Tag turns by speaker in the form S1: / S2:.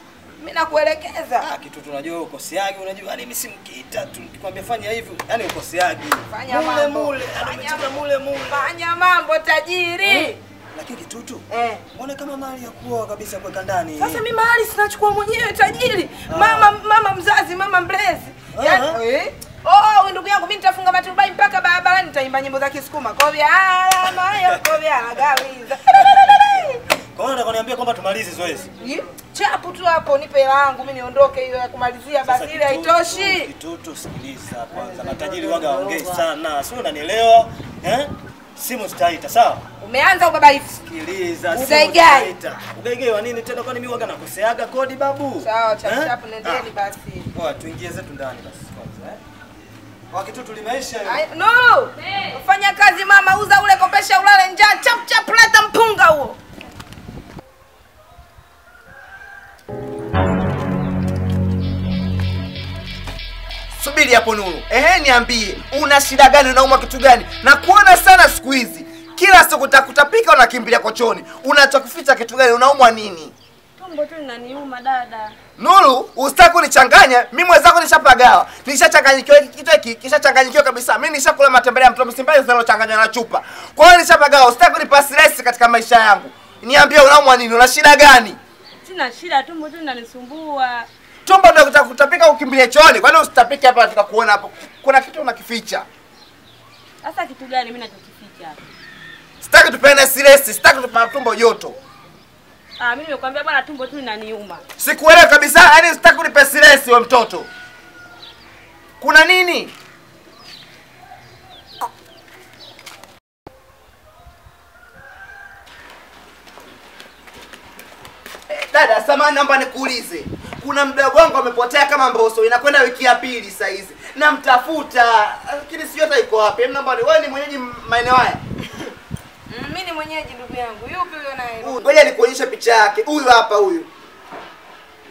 S1: Mimi nakuelekeza.
S2: Ah, kitu tunajua ukoseaji, unajua yani mimi simkiita tu nikikwambia fanya hivi, yani ukoseaji.
S1: Fanya
S2: mule
S1: mambo.
S2: mule, mule,
S1: Fanya
S2: umecheza mule mule.
S1: Fanya mambo tajiri. Hmm.
S2: Lakini kitutu,
S1: Eh.
S2: mbona kama mali ya kuoa kabisa kuweka ndani?
S1: Sasa mimi mali sinachukua mwenyewe tajiri. Mama mama mzazi, mama mlezi. Yaani
S2: Aha.
S1: eh? Oh, we ndugu yangu mimi nitafunga maturubai mpaka barabarani nitaimba nyimbo za Kisukuma. Kovya alama yo kovya gawiza.
S2: Kwa hiyo unataka kuniambia kwamba tumalize zoezi.
S1: Yi, Chapu tu hapo nipe hela yangu mimi niondoke hiyo ya kumalizia basi ile haitoshi.
S2: Kitoto, sikiliza kwanza, matajiri waga waongei sana, sio? Unanielewa eh? Simu zitaita sawa?
S1: Umeanza ubabaifu.
S2: Sikiliza, simu
S1: Ugaigai.
S2: zitaita. Ugaigai wa nini tena? Kwani mimi waga nakoseaga kodi babu?
S1: Sawa, chapu
S2: Eh?
S1: chapu nendeni
S2: Ah.
S1: basi.
S2: Poa, tuingie zetu ndani basi kwanza eh. Kwa kitutu limeisha hiyo.
S1: No. Nuru, fanya kazi mama, uza ule, kopesha ulale njaa, chap chap, leta mpunga huo.
S3: Subiri hapo Nuru. Ehe, niambie, una shida gani? unauma kitu gani? Na kuona sana siku hizi, kila siku utakutapika, unakimbilia kochoni. Unachokificha kitu gani? Unaumwa nini?
S4: Tumbo tu linaniuma dada.
S3: Nuru, usitaki kunichanganya. Mimi mwenzako nishapagawa. Nishachanganyikiwa kitu hiki, kishachanganyikiwa kabisa. Mimi nishakula matembele ya mtoto msimbazi zinalochanganywa na chupa. Kwa hiyo nishapagawa. Usitaki kunipa stress katika maisha yangu. Niambie unaumwa nini? Una shida gani?
S4: Sina shida, tumbo tu linanisumbua.
S3: Tumbo ndio kutakutapika ukimbilie chooni. Kwani usitapike hapa katika kuona hapo? Kuna kitu unakificha.
S4: Sasa kitu gani mimi nachokificha hapa?
S3: Sitaki tupende stress, sitaki tupa tumbo joto.
S4: Ah, mimi nimekwambia bwana tumbo tu linaniuma.
S3: Sikuelewa kabisa, yaani sitaki unipe stress wewe mtoto. Kuna nini? Dada, samahani naomba nikuulize. Kuna mdogo wangu amepotea kama mboso, inakwenda wiki ya pili saa hizi. Namtafuta, lakini sijui hata iko wapi. Naomba ni wewe ni mwenyeji maeneo haya?
S1: Mm, Mimi ni mwenyeji ndugu yangu. Yupi huyo naye?
S3: Ngoja nikuonyeshe picha yake. Huyu hapa huyu.